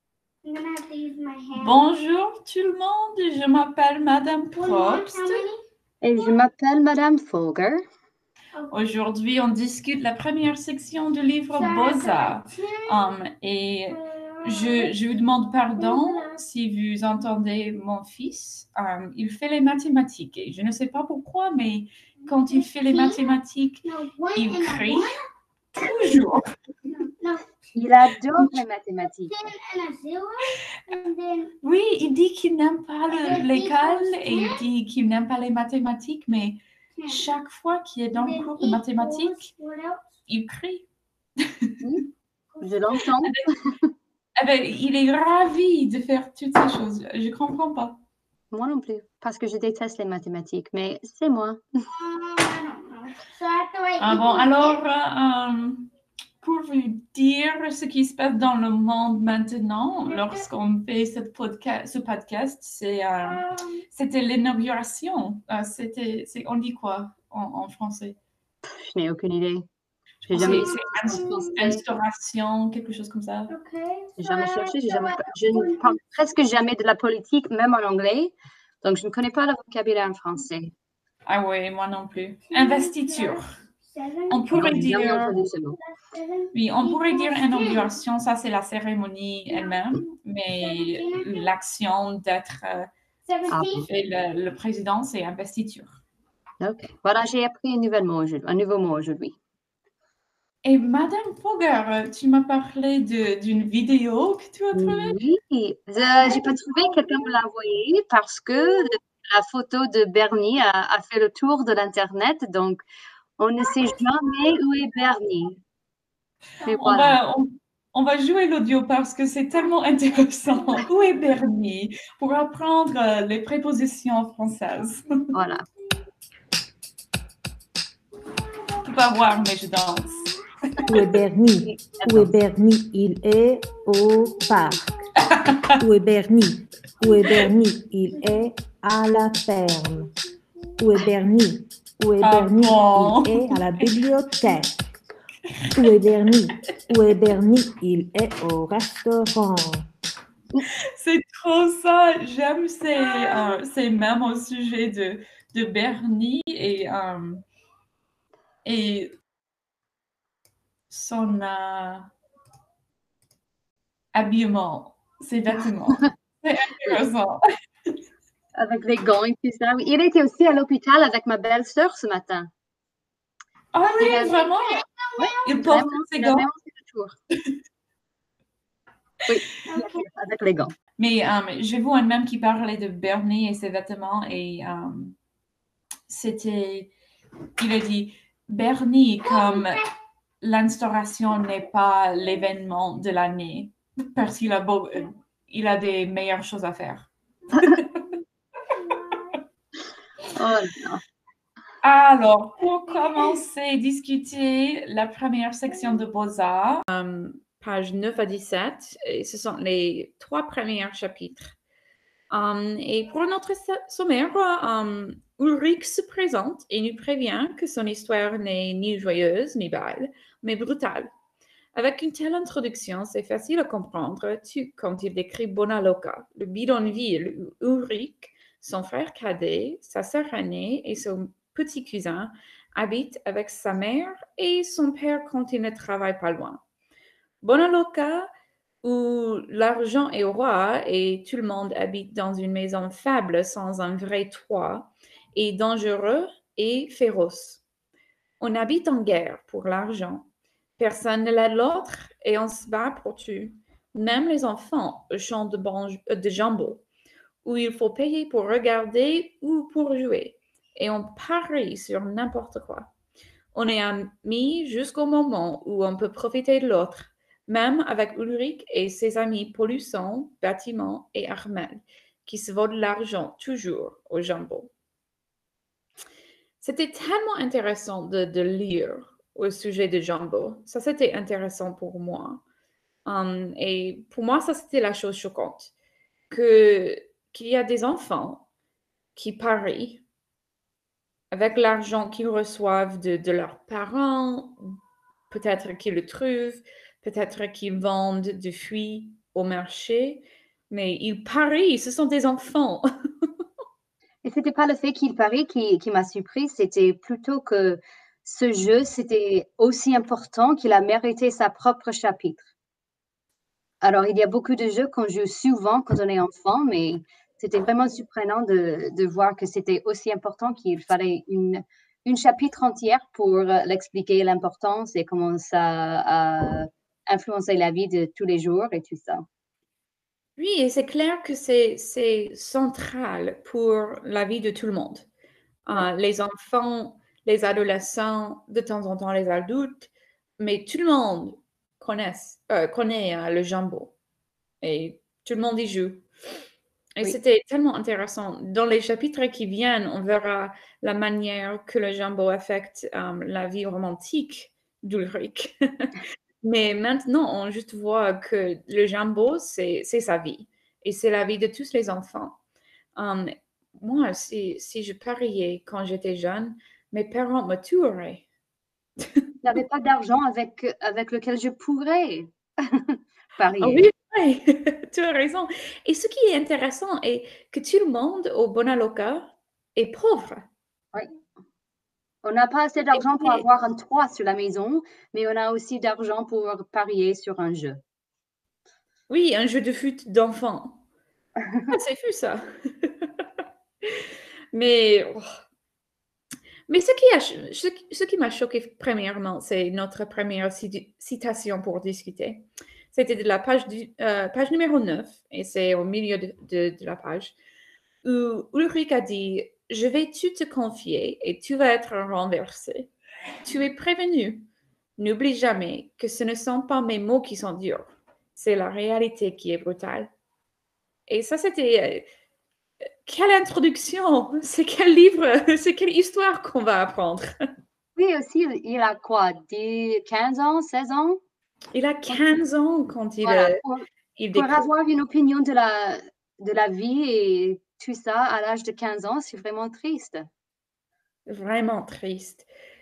I'm gonna have to use my hand. Bonjour tout le monde, je m'appelle Madame Probst. Et je m'appelle Madame Folger. Aujourd'hui, on discute la première section du livre Beaux-Arts. Um, et je, je vous demande pardon si vous entendez mon fils. Um, il fait les mathématiques et je ne sais pas pourquoi, mais quand il fait les mathématiques, il crie toujours. No, Il adore les mathématiques. Oui, il dit qu'il n'aime pas le- l'école et il dit qu'il n'aime pas les mathématiques, mais chaque fois qu'il est dans le cours de mathématiques, il crie. Je l'entends. Eh ben, il est ravi de faire toutes ces choses. Je ne comprends pas. Moi non plus. Parce que je déteste les mathématiques. Mais c'est moi. Write. Ah bon, alors, euh, pour vous dire ce qui se passe dans le monde maintenant, lorsqu'on fait cette podca- ce podcast, euh, Um, c'était l'inauguration. Euh, c'était, on dit quoi en, en français? Je n'ai aucune idée. J'ai C'est- jamais, c'est ins- français. instauration, quelque chose comme ça. okay. j'ai jamais cherché. Jamais- je ne parle presque jamais de la politique, même en anglais. Donc, je ne connais pas le vocabulaire en français. Ah oui, moi non plus. Investiture. On pourrait dire, oui, on pourrait dire inauguration, ça c'est la cérémonie elle-même, mais l'action d'être euh. Et le, le président, c'est investiture. Ok. Voilà, j'ai appris un nouveau mot aujourd'hui. Et Madame Fogger, tu m'as parlé d'une vidéo que tu as trouvée? Oui, euh, j'ai pas trouvé, quelqu'un me l'a envoyé parce que la photo de Bernie a, a fait le tour de l'Internet, donc on ne sait jamais où est Bernie. On, va, on, on va jouer l'audio parce que c'est tellement intéressant. Où est Bernie pour apprendre euh, les prépositions françaises? voilà. Tu peux pas voir, mais je danse. Où est Bernie? Où est Bernie? Il est au parc. Où est Bernie? Où est Bernie? Il est à la ferme. Où est Bernie? Où est Ah Bernie? bon? Il est à la bibliothèque. Où est Bernie? Où est Bernie? Il est au restaurant. C'est trop ça. J'aime ces, euh, ces mèmes au sujet de, de Bernie et, euh, et son euh, habillement, ses vêtements. C'est intéressant. Avec les gants et tout ça. Il était aussi à l'hôpital avec ma belle-sœur ce matin. Ah oui, Il vraiment? Il porte ses gants. Oui, avec les gants. Mais euh, j'ai vu un mème qui parlait de Bernie et ses vêtements et euh, c'était, il a dit, Bernie comme l'instauration n'est pas l'événement de l'année parce qu'il a, beau- euh, il a des meilleures choses à faire. Oh, non. Alors, pour commencer discuter la première section de Beaux-Arts, euh, page 9 à 17, et ce sont les trois premiers chapitres. Euh, et pour notre so- sommaire, euh, Ulrich se présente et nous prévient que son histoire n'est ni joyeuse ni belle, mais brutale. Avec une telle introduction, c'est facile à comprendre tu, quand il décrit Bonaloka, le bidonville où Ulrich, son frère cadet, sa sœur aînée et son petit cousin habitent avec sa mère et son père quand il ne travaille pas loin. Bonaloka, où l'argent est roi et tout le monde habite dans une maison faible sans un vrai toit, est dangereux et féroce. On habite en guerre pour l'argent. Personne ne l'aide l'autre et on se bat pour tout. Même les enfants champ de, euh, de jambon, où il faut payer pour regarder ou pour jouer. Et on parie sur n'importe quoi. On est amis jusqu'au moment où on peut profiter de l'autre, même avec Ulrich et ses amis Polusson, Bâtiment et Armel, qui se volent l'argent toujours au jambon. C'était tellement intéressant de, lire au sujet de Jumbo. Ça, c'était intéressant pour moi. Um, et pour moi, ça, c'était la chose choquante. Que, qu'il y a des enfants qui parient avec l'argent qu'ils reçoivent de, leurs parents, peut-être qu'ils le trouvent peut-être qu'ils vendent des fruits au marché, mais ils parient, ce sont des enfants. Et c'était pas le fait qu'il parie qui, qui m'a surpris, c'était plutôt que ce jeu, c'était aussi important qu'il a mérité sa propre chapitre. Alors, il y a beaucoup de jeux qu'on joue souvent quand on est enfant, mais c'était vraiment surprenant de, de voir que c'était aussi important qu'il fallait une, une chapitre entière pour euh, l'expliquer, l'importance et comment ça a influencé la vie de tous les jours et tout ça. Oui, et c'est clair que c'est c'est central pour la vie de tout le monde. Euh, les enfants, les adolescents, de temps en temps les adultes, mais tout le monde connaisse, euh, connaît euh, le jambon et tout le monde y joue. Et Oui. c'était tellement intéressant. Dans les chapitres qui viennent, on verra la manière que le jambon affecte euh, la vie romantique d'Ulrich. Mais maintenant, on juste voit que le jambon, c'est c'est sa vie. Et c'est la vie de tous les enfants. Um, moi, si, si je pariais quand j'étais jeune, mes parents me tueraient. Avait pas d'argent avec, avec lequel je pourrais parier. Ah oui, oui, tu as raison. Et ce qui est intéressant est que tout le monde au Bonaloka est pauvre. On n'a pas assez d'argent pour avoir un toit sur la maison, mais on a aussi d'argent pour parier sur un jeu. Oui, un jeu de foot d'enfant. Ah, c'est fou ça. Mais, oh. Mais ce qui, m'a choqué premièrement, c'est notre première citation pour discuter. C'était de la page, euh, numéro 9, et c'est au milieu de, la page, où Ulrich a dit Je vais tout te confier et tu vas être renversé. Tu es prévenu. N'oublie jamais que ce ne sont pas mes mots qui sont durs, c'est la réalité qui est brutale. Et ça, c'était. Quelle introduction! C'est quel livre, c'est quelle histoire qu'on va apprendre. Oui, aussi, il a quoi, 10, 15 ans, 16 ans? Il a 15 ans quand il, Voilà, euh, pour, il pour décrit. avoir une opinion de la, de la vie et tout ça à l'âge de 15 ans, c'est vraiment triste. Vraiment triste.